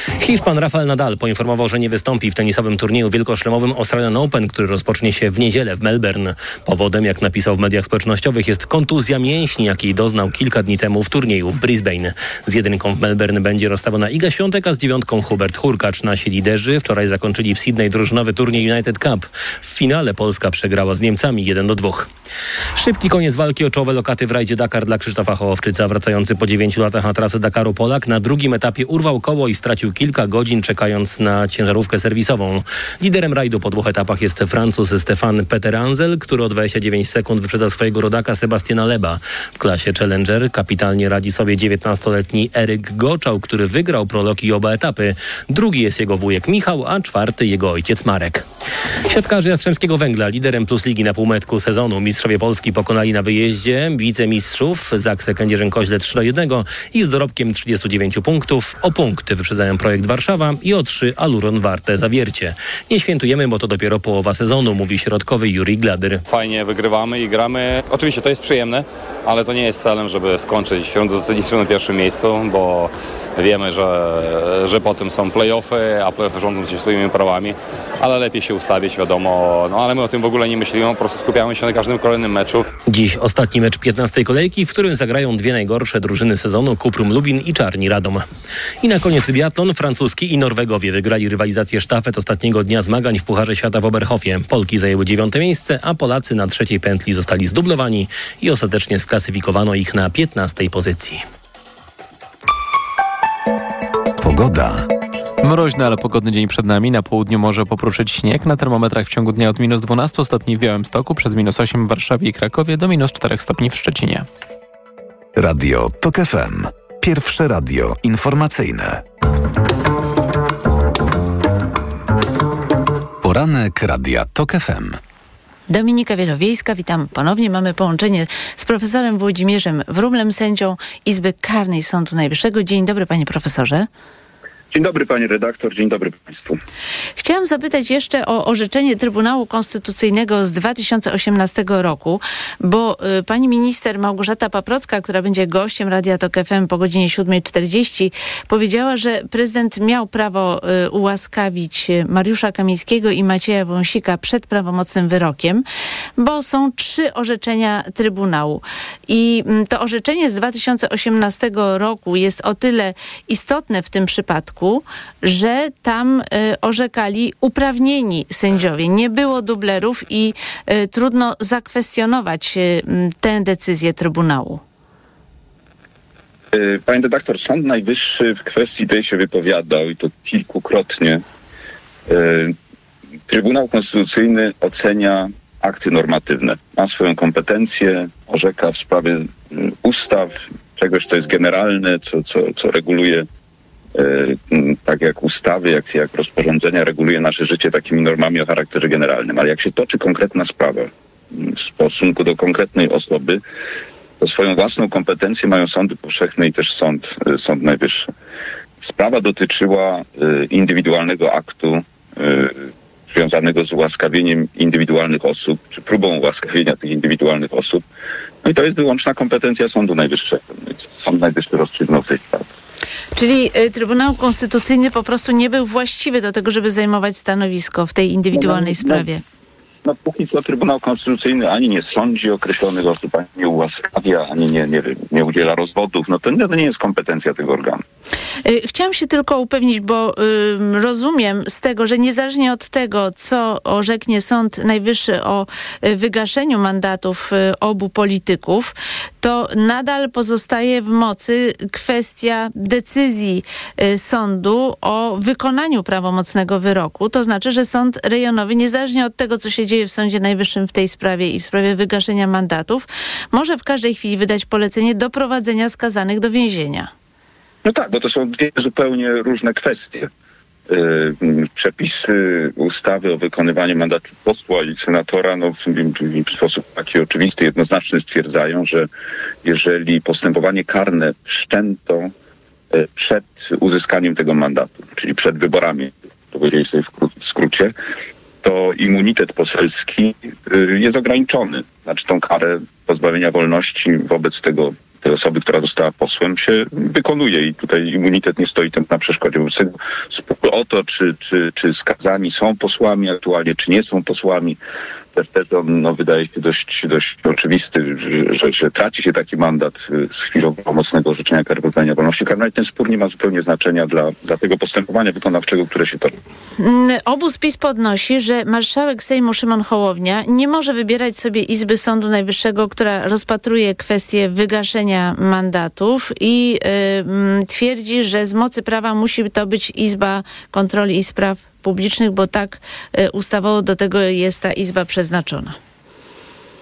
Hiszpan Rafael Nadal poinformował, że nie wystąpi w tenisowym turnieju wielkoszlemowym Australian Open, który rozpocznie się w niedzielę w Melbourne. Powodem, jak napisał w mediach społecznościowych, jest kontuzja mięśni, jakiej doznał kilka dni temu w turnieju w Brisbane. Z jedynką w Melbourne będzie rozstawiona Iga Świątek, a z dziewiątką Hubert Hurkacz. Nasi liderzy wczoraj zakończyli w Sydney drużynowy turniej United Cup. W finale Polska przegrała z Niemcami 1 do 2. Szybki koniec walki o czołowe lokaty w rajdzie Dakar dla Krzysztofa Hołowczyca. Wracający po 9 latach na trasę Dakaru Polak na drugim etapie urwał koło i stracił kilka godzin czekając na ciężarówkę serwisową. Liderem rajdu po dwóch etapach jest Francuz Stefan Peter Anzel, który o 29 sekund wyprzedza swojego rodaka Sebastiana Leba. W klasie Challenger kapitalnie radzi sobie 19-letni Eryk Goczał, który wygrał prolog i oba etapy. Drugi jest jego wujek Michał, a czwarty jego ojciec Marek. Siatkarze Jastrzębskiego Węgla, liderem plus ligi na półmetku sezonu. Mistrzowie Polski pokonali na wyjeździe wicemistrzów Zaksę Kędzierzyn-Koźle 3 do 1 i z dorobkiem 39 punktów o punkty wyprzedzają projekt Warszawa i o 3 Aluron Warte Zawiercie. Nie świętujemy, bo to dopiero połowa sezonu, mówi środkowy Juri Gladyr. Fajnie wygrywamy i gramy. Oczywiście to jest przyjemne, ale to nie jest celem, żeby skończyć rundę na pierwszym miejscu, bo wiemy, że, że potem są play-offy, a play-offy rządzą się swoimi prawami, ale lepiej się ustawić, wiadomo. No ale my o tym w ogóle nie myślimy, po prostu skupiamy się na każdym kolejnym meczu. Dziś ostatni mecz 15 kolejki, w którym zagrają dwie najgorsze drużyny sezonu Kuprum Lubin i Czarni Radom. I na koniec biatlon francuski i Norwegowie wygrali rywalizację sztafet ostatniego dnia zmagań w Pucharze Świata w Oberhofie. Polki zajęły dziewiąte miejsce, a Polacy na trzeciej pętli zostali zdublowani i ostatecznie sklasyfikowano ich na 15 pozycji. Pogoda. Mroźny, ale pogodny dzień przed nami. Na południu może popruszyć śnieg. Na termometrach w ciągu dnia od minus 12 stopni w Białymstoku, przez minus 8 w Warszawie i Krakowie do minus 4 stopni w Szczecinie. Radio TOK FM. Pierwsze radio informacyjne. Poranek Radia TOK FM. Dominika Wielowiejska, witam ponownie. Mamy połączenie z profesorem Włodzimierzem Wróblem, sędzią Izby Karnej Sądu Najwyższego. Dzień dobry, panie profesorze. Dzień dobry pani redaktor, dzień dobry państwu. Chciałam zapytać jeszcze o orzeczenie Trybunału Konstytucyjnego z 2018 roku, bo y, pani minister Małgorzata Paprocka, która będzie gościem Radia Tok FM po godzinie 7.40, powiedziała, że prezydent miał prawo y, ułaskawić Mariusza Kamińskiego i Macieja Wąsika przed prawomocnym wyrokiem, bo są trzy orzeczenia Trybunału. I y, to orzeczenie z 2018 roku jest o tyle istotne w tym przypadku, że tam y, orzekali uprawnieni sędziowie. Nie było dublerów i y, trudno zakwestionować y, tę decyzję Trybunału. Panie redaktor, Sąd Najwyższy w kwestii tej się wypowiadał i to kilkukrotnie. Trybunał Konstytucyjny ocenia akty normatywne. Ma swoją kompetencję, orzeka w sprawie ustaw, czegoś, co jest generalne, co, co, co reguluje tak jak ustawy, jak, jak rozporządzenia reguluje nasze życie takimi normami o charakterze generalnym, ale jak się toczy konkretna sprawa w stosunku do konkretnej osoby, to swoją własną kompetencję mają sądy powszechne i też sąd, sąd najwyższy. Sprawa dotyczyła indywidualnego aktu związanego z ułaskawieniem indywidualnych osób, czy próbą ułaskawienia tych indywidualnych osób. No i to jest wyłączna kompetencja Sądu Najwyższego. Sąd Najwyższy rozstrzygnął w tej sprawie. Czyli y, Trybunał Konstytucyjny po prostu nie był właściwy do tego, żeby zajmować stanowisko w tej indywidualnej no, no, sprawie. No póki co Trybunał Konstytucyjny ani nie sądzi określonych osób, ani nie ułaskawia, ani nie, nie, nie udziela rozwodów. No to, to nie jest kompetencja tego organu. Chciałam się tylko upewnić, bo y, rozumiem z tego, że niezależnie od tego, co orzeknie Sąd Najwyższy o y, wygaszeniu mandatów y, obu polityków, to nadal pozostaje w mocy kwestia decyzji y, sądu o wykonaniu prawomocnego wyroku. To znaczy, że sąd rejonowy, niezależnie od tego, co się dzieje w Sądzie Najwyższym w tej sprawie i w sprawie wygaszenia mandatów, może w każdej chwili wydać polecenie doprowadzenia skazanych do więzienia. No tak, bo to są dwie zupełnie różne kwestie. Przepisy ustawy o wykonywaniu mandatu posła i senatora no, w, w sposób taki oczywisty, jednoznaczny stwierdzają, że jeżeli postępowanie karne wszczęto przed uzyskaniem tego mandatu, czyli przed wyborami, to powiedzieli sobie w skrócie, to immunitet poselski jest ograniczony. Znaczy tą karę pozbawienia wolności wobec tego tej osoby, która została posłem, się wykonuje i tutaj immunitet nie stoi tym na przeszkodzie. Spór o to, czy, czy, czy skazani są posłami aktualnie, czy nie są posłami, też, też on no, wydaje się dość, dość oczywisty, że, że, traci się taki mandat y, z chwilą pomocnego orzeczenia kary pozbawienia wolności karnej. Ten spór nie ma zupełnie znaczenia dla, dla tego postępowania wykonawczego, które się toczy. Mm, Obóz PiS podnosi, że marszałek Sejmu Szymon Hołownia nie może wybierać sobie Izby Sądu Najwyższego, która rozpatruje kwestię wygaszenia mandatów i y, mm, twierdzi, że z mocy prawa musi to być Izba Kontroli i Spraw Publicznych, bo tak y, ustawowo do tego jest ta Izba przeznaczona.